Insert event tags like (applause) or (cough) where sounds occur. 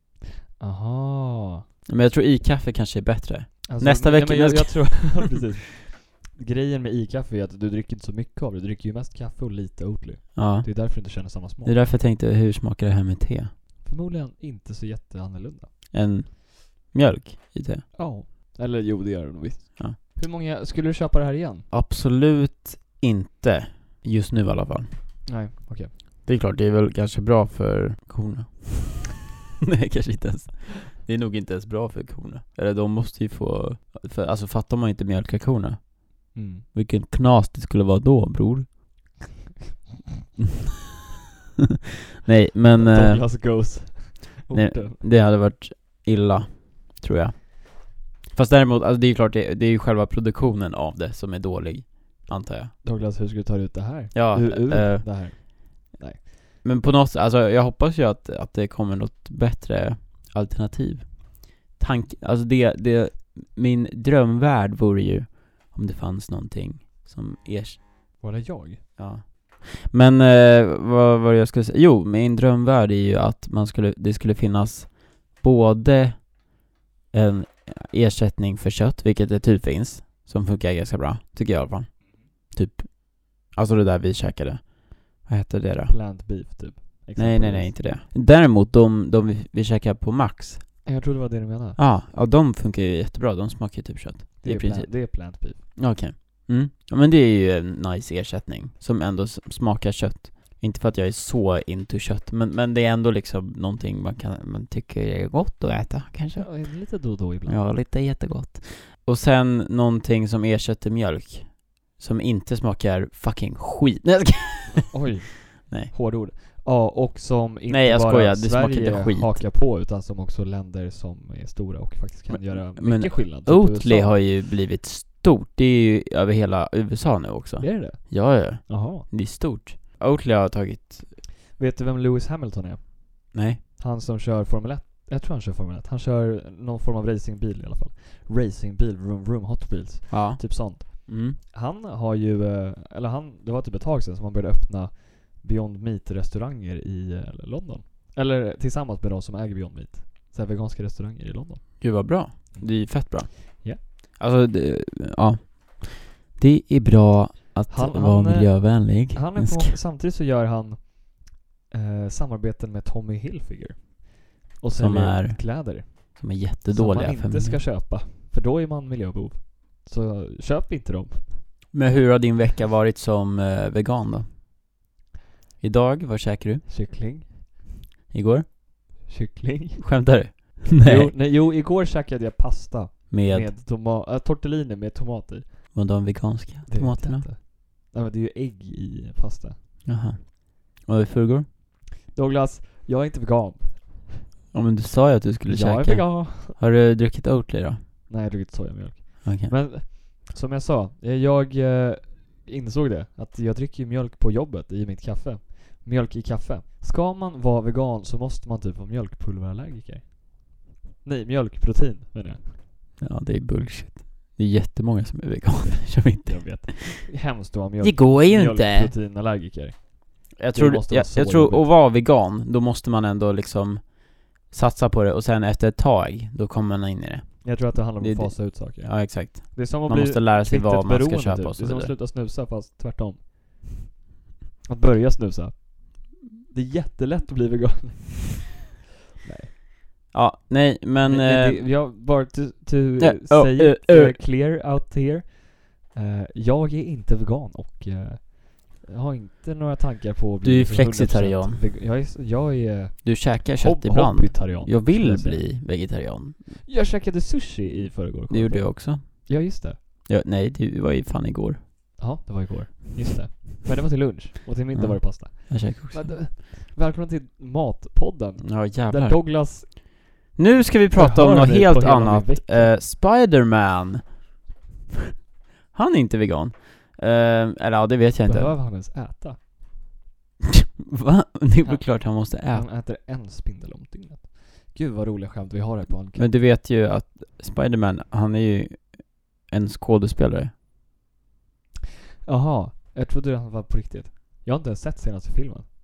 Aha. Men jag tror i kaffe kanske är bättre. Alltså, Nästa nej, vecka- men jag, nästa- jag tror, (laughs) ja, precis. Grejen med i-kaffe är att du dricker inte så mycket av det. Du dricker ju mest kaffe och lite Oatly. Ja. Det är därför du inte känner samma smak. Det är därför jag tänkte, hur smakar det här med te? Förmodligen inte så jätteannorlunda. Än mjölk i te? Ja. Eller jo, det gör det nog visst. Ja. Hur många, skulle du köpa det här igen? Absolut inte. Just nu i alla fall. Nej, okej. Det är klart, det är väl kanske bra för korna. (laughs) Nej, kanske inte ens. Det är nog inte ens bra för korna. Eller de måste ju få, för, alltså fattar man inte mjölka korna? Mm. Vilken knas det skulle vara då, bror. (laughs) Nej, (laughs) men... eh, Douglas goes. nej. Orten. Det hade varit illa, tror jag. Fast däremot, alltså det är ju klart, det, det är ju själva produktionen av det som är dålig, antar jag. Douglas, hur ska du ta dig ut det här? Ja, ur ur eh, det här. men på något sätt, alltså jag hoppas ju att, att det kommer något bättre alternativ. Tank, alltså det, det, min drömvärld vore ju om det fanns någonting som ers, Var det jag? Ja. Men eh, vad var det jag skulle säga? Jo, min drömvärld är ju att man skulle, det skulle finnas både en ersättning för kött, vilket det typ finns, som funkar ganska bra, tycker jag i alla fall. Typ, alltså det där vi käkade. Vad hette det då? Plant beef typ? Nej, nej, nej, exempelvis. inte det. Däremot de, de vi, vi käkar på Max, Jag trodde det var det du menade. ja, ja, de funkar ju jättebra, de smakar ju typ kött. det, i är princip. plant, det är plant beef. Okej. Mm. Ja, men det är ju en nice ersättning som ändå s- smakar kött. Inte för att jag är så into kött, men, men det är ändå liksom någonting man, kan, man tycker är gott att äta kanske. Ja, lite då och då ibland. Ja, lite jättegott. Och sen någonting som ersätter mjölk. Som inte smakar fucking skit. Nej, jag skojar. Oj. (laughs) Nej. Hårdord. Ja, och som inte Nej, jag bara skojar. Det smakar Sverige inte skit. hakar på utan som också länder som är stora och faktiskt kan Men- göra mycket men skillnad. typ Oatly USA. har ju blivit stort. Det är ju över hela USA nu också. Är det det? Ja, ja. Jaha. Det är stort. Oatly har tagit... Vet du vem Lewis Hamilton är? Nej. Han som kör Formel 1. Jag tror han kör Formel 1. Han kör någon form av racingbil i alla fall. Racingbil, room, room, hot wheels. Ja. Typ sånt. Mm. Han har ju, eh, eller han, det var typ ett tag sedan som han började öppna Beyond Meat restauranger i eh, London. Eller tillsammans med de som äger Beyond Meat. Så här veganska restauranger i London. Gud vad bra. Det är ju fett bra. Ja. Alltså, det, ja. Det är bra att Han- han, vara eh, miljövänlig. Han är Jag ska- på, samtidigt så gör han eh, samarbeten med Tommy Hilfiger. Och Som säljer är kläder. Som är jättedåliga Som man för inte ska miljön. köpa. För då är man miljöbov. Så köp inte dem. Men hur har din vecka varit som eh, vegan då? Idag, vad käkar du? Kyckling. Igår? Kyckling. Skämtar du? Jo, Nej. (laughs) nej, jo igår käkade jag pasta Med, med toma- äh, tortellini med tomat i. med de veganska Det vet jag tomaterna? inte. Nej men det är ju ägg i pasta. Jaha. Och i förrgår? Douglas, jag är inte vegan. Ja men du sa ju att du skulle jag är käka. vegan. Har du druckit Oatly då? Nej, jag druckit sojamjölk. Okej. Men som jag sa, eh, jag eh, insåg det. Att jag dricker ju mjölk på jobbet i mitt kaffe. Mjölk i kaffe. Ska man vara vegan så måste man typ vara mjölkpulverallergiker. Nej, mjölkprotein menar jag. Ja det är bullshit. Det är jättemånga som är (laughs) veganer som inte... Jag (laughs) vet. Hemskt att vara Det mjölk, går ju inte! mjölkproteinallergiker. Jag tror, måste vara jag, så jag tror, jobbigt. att vara vegan, då måste man ändå liksom satsa på det och sen efter ett tag, då kommer man in i det. Jag tror att det handlar om Det- att det- fasa ut saker. Ja exakt. Det är som att Man bli måste lära sig Alltså, vad man ska fittetberoende, köpa typ. och så Det är som att vidare. sluta snusa fast tvärtom. Att börja snusa. Det är jättelätt att bli vegan. Ja, nej men... (laughs) Nej, eh, det, jag bara to, to Ja, oh, say eh, it eh, eh. clear out here. Eh, jag är inte vegan och eh, har inte några tankar på att bli Du är 100% flexitarian. veg- Jag är, s- jag är eh, Du käkar kött hob- ibland. hobbitarian. Jag skulle vill säga. bli vegetarian. Jag käkade sushi i förrgår. kom Det gjorde på. jag också. Ja, just det. Ja, nej, det var ju fan igår. Ja, det var igår. Just det. Men det var till lunch och till middag Mm. var det pasta. Jag käkar också. Men, eh, Välkomna till Matpodden. Ja Där jävlar. Douglas... Nu ska vi prata Förhör om något mig på helt hela annat. min vecka. Eh, Spiderman. (laughs) Han är inte vegan. Eh, eller ja, det vet jag inte. Behöver han ens äta? Va? (laughs) Det är väl Ja. klart han måste äta. Han äter en spindel om dygnet. Gud vad roliga skämt vi har här på Anka. Men du vet ju att Spiderman, han är ju en skådespelare. Jaha, jag trodde han var på riktigt. Jag har inte ens sett senaste filmen.